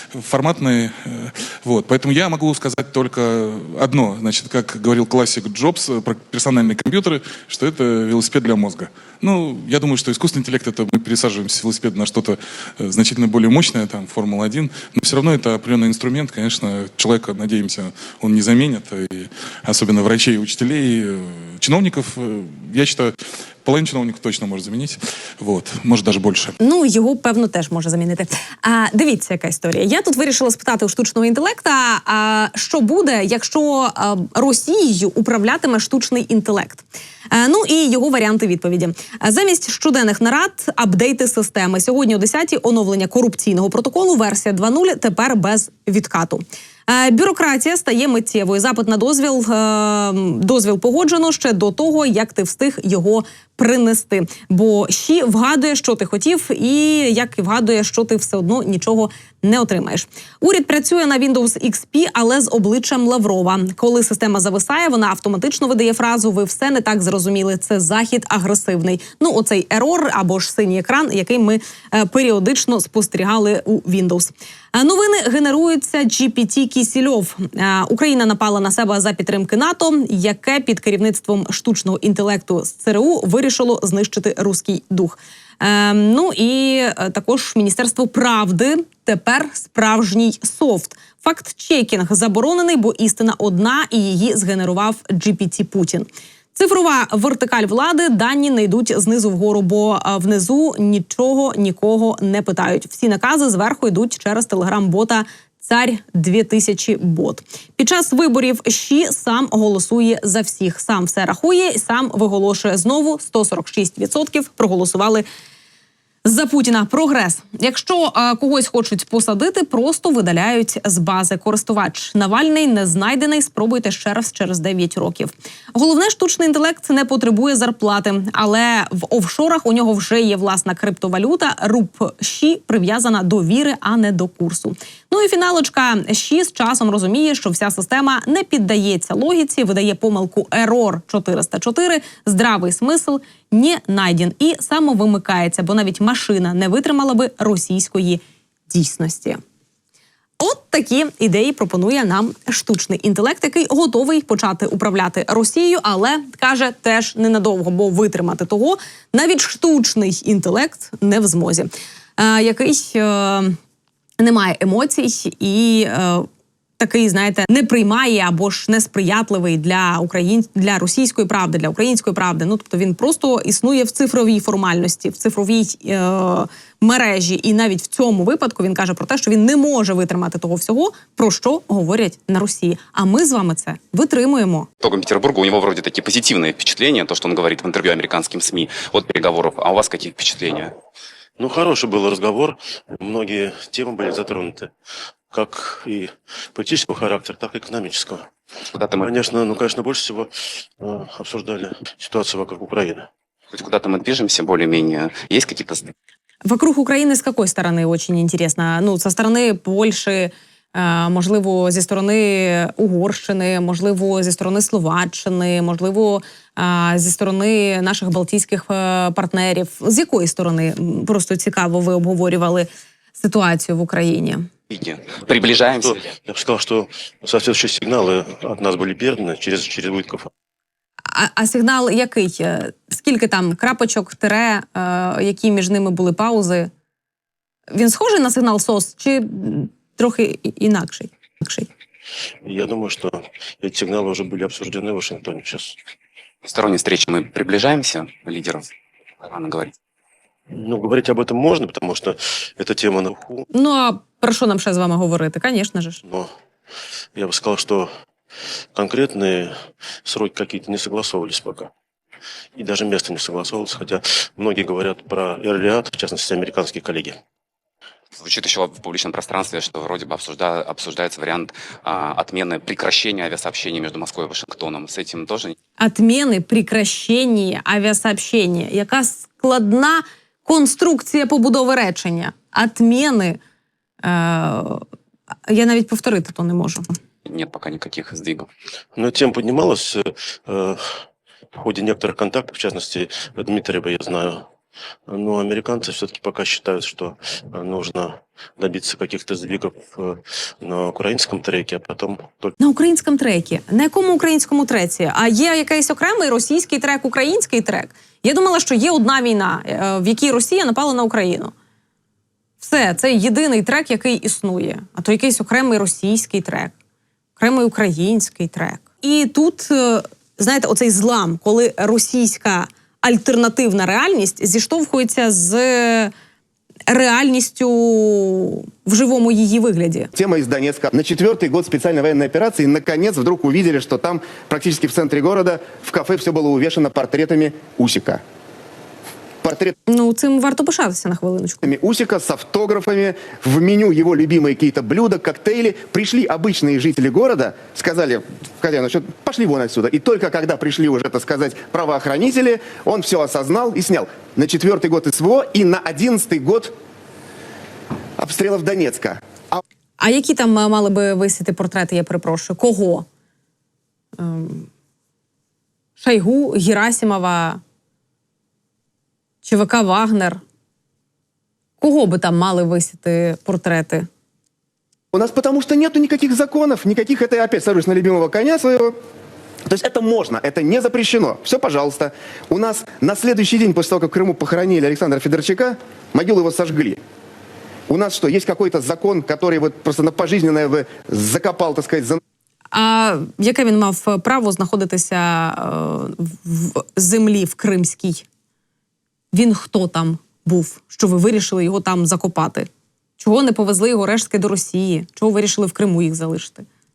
форматные. Вот, поэтому я могу сказать только одно. Значит, как говорил классик Джобс э, про персональные компьютеры, что это велосипед для мозга. Ну, я думаю, что искусственный интеллект это мы пересаживаем с велосипеда на что-то э, значительно более мощное, там, Формула-1, но все равно это определенный инструмент, конечно, человека, надеемся, он не заменит, э, и особенно врачей, учителей, чиновников, я считаю, половину чиновників точно може замінити. Вот. може навіть більше. Ну його певно теж може замінити. А дивіться, яка історія. Я тут вирішила спитати у штучного інтелекту інтелекта, а що буде, якщо Росією управлятиме штучний інтелект? Е, Ну і його варіанти відповіді. Замість щоденних нарад апдейти системи. Сьогодні о 10-й оновлення корупційного протоколу. Версія 2.0 тепер без відкату. Е, Бюрократія стає миттєвою. Запит на дозвіл е, дозвіл погоджено ще до того, як ти встиг його принести. Бо щі вгадує, що ти хотів, і як і вгадує, що ти все одно нічого не отримаєш. Уряд працює на Windows XP, але з обличчям Лаврова. Коли система зависає, вона автоматично видає фразу Ви все не так зрозуміли. Це захід агресивний. Ну, оцей ерор або ж синій екран, який ми е, періодично спостерігали у Windows. Новини генеруються GPT Кісільов. Україна напала на себе за підтримки НАТО, яке під керівництвом штучного інтелекту з ЦРУ вирішило знищити руський дух. Е, ну і е, також Міністерство правди тепер справжній софт. Факт-чекінг заборонений, бо істина одна, і її згенерував GPT Путін. Цифрова вертикаль влади дані не йдуть знизу вгору, бо внизу нічого нікого не питають. Всі накази зверху йдуть через телеграм-бота. Царь 2000 бот під час виборів щі сам голосує за всіх, сам все рахує сам виголошує знову 146% проголосували за Путіна прогрес. Якщо е, когось хочуть посадити, просто видаляють з бази. Користувач Навальний не знайдений. Спробуйте ще раз через 9 років. Головне, штучний інтелект не потребує зарплати, але в офшорах у нього вже є власна криптовалюта. Руб щі прив'язана до віри, а не до курсу. Ну і фіналочка щі з часом розуміє, що вся система не піддається логіці, видає помилку Error 404, здравий смисл не найден і самовимикається, бо навіть машина не витримала би російської дійсності. От такі ідеї пропонує нам штучний інтелект, який готовий почати управляти Росією, але каже теж ненадовго, бо витримати того навіть штучний інтелект не в змозі, е, який е, не має емоцій і. Е, такий, знаєте, не приймає або ж несприятливий для українсь... для російської правди, для української правди. Ну тобто він просто існує в цифровій формальності, в цифровій е- мережі. І навіть в цьому випадку він каже про те, що він не може витримати того всього, про що говорять на Росії. А ми з вами це витримуємо. Током Петербурга у нього вроді такі позитивні впечатлення, то що він говорить в інтерв'ю американським СМІ от переговорів. А у вас які впечатлення? Ну, хороший был разговор. Многие темы были затронуты как и политического характера, так и экономического. Куда-то мы... Конечно, ну, конечно, больше всего э, обсуждали ситуацию вокруг Украины. Хоть куда-то мы движемся более-менее. Есть какие-то... Вокруг України з якої сторони очень интересно? Ну, со сторони Польши, э, можливо, зі сторони Угорщини, можливо, зі сторони Словаччини, можливо, е, зі сторони наших балтійських е, партнерів. З якої сторони просто цікаво ви обговорювали ситуацію в Україні? Приближаемся. Я бы сказал, что соответствующие сигналы от нас были переданы через, через А, а сигнал який? Е, скільки там крапочок, тире, е, які між ними були паузи? Він схожий на сигнал СОС чи трохи інакший? інакший? Я думаю, что эти сигналы уже были обсуждены в Вашингтоне сейчас. В сторонней встрече мы приближаемся, лидеров. Говорить. Ну, говорить об этом можно, потому что эта тема на уху. Ну а про що нам ще з вами говорити? Звісно ж. Но я бы сказал, что конкретные сроки какие-то не согласовывались пока. И даже место не согласовывалось, хотя многие говорят про Эрлиад, в частности, американские коллеги. Звучит еще в публичном пространстве, что вроде бы обсужда... обсуждается вариант а, отмены прекращения авиасообщения между Москвой и Вашингтоном. С этим тоже Отміни, прекращення авіасообщення, яка складна конструкція побудови речення, атміни. Е, я навіть повторити то не можу. Ні, поки ніяких здвигів. Ну, піднімалося піднімалось е, в ході некоторых контактів, в частності е, частности, бо я знаю. Но американцы все-таки пока считают, что нужно добиться каких-то сдвигов на українському трекі, а потом только... на українському трекі. На якому українському треці? А є якийсь окремий російський трек, український трек. Я думала, що є одна війна, е, в якій Росія напала на Україну. Все, це єдиний трек, який існує. А то якийсь окремий російський трек, окремий український трек. І тут, е, знаєте, оцей злам, коли російська альтернативна реальність зіштовхується з реальністю в живому її вигляді. Тема из Донецка. На четвертый год специальной военной операции наконец вдруг увидели, что там практически в центре города в кафе все было увешано портретами Усика портрет. Ну, цим варто пишатися на хвилиночку. Усика с автографами. В меню его любимые какие-то блюда, коктейли. Пришли обычные жители города, сказали, хотя насчет, пошли вон отсюда. И только когда пришли уже, так сказать, правоохранители, он все осознал и снял. На четвертый год СВО и на одиннадцатый год обстрелов Донецка. А... а які там е, мали би висіти портрети, я перепрошую? Кого? Ем, Шайгу, Герасимова, ЧВК Вагнер. Кого би там мали висіти портрети? У нас потому что нету никаких законов, никаких, это я опять сажусь на любимого коня своего. То есть это можно, это не запрещено. Все, пожалуйста. У нас на следующий день после того, как в Крыму похоронили Александра Федорчака, могилу его сожгли. У нас что, есть какой-то закон, который вот просто на пожизненное вы закопал, так сказать, за... А яке він мав право знаходитися е, в землі в Кримській? він хто там був, що ви вирішили його там закопати? Чого не повезли його рештки до Росії? Чого вирішили в Криму їх залишити?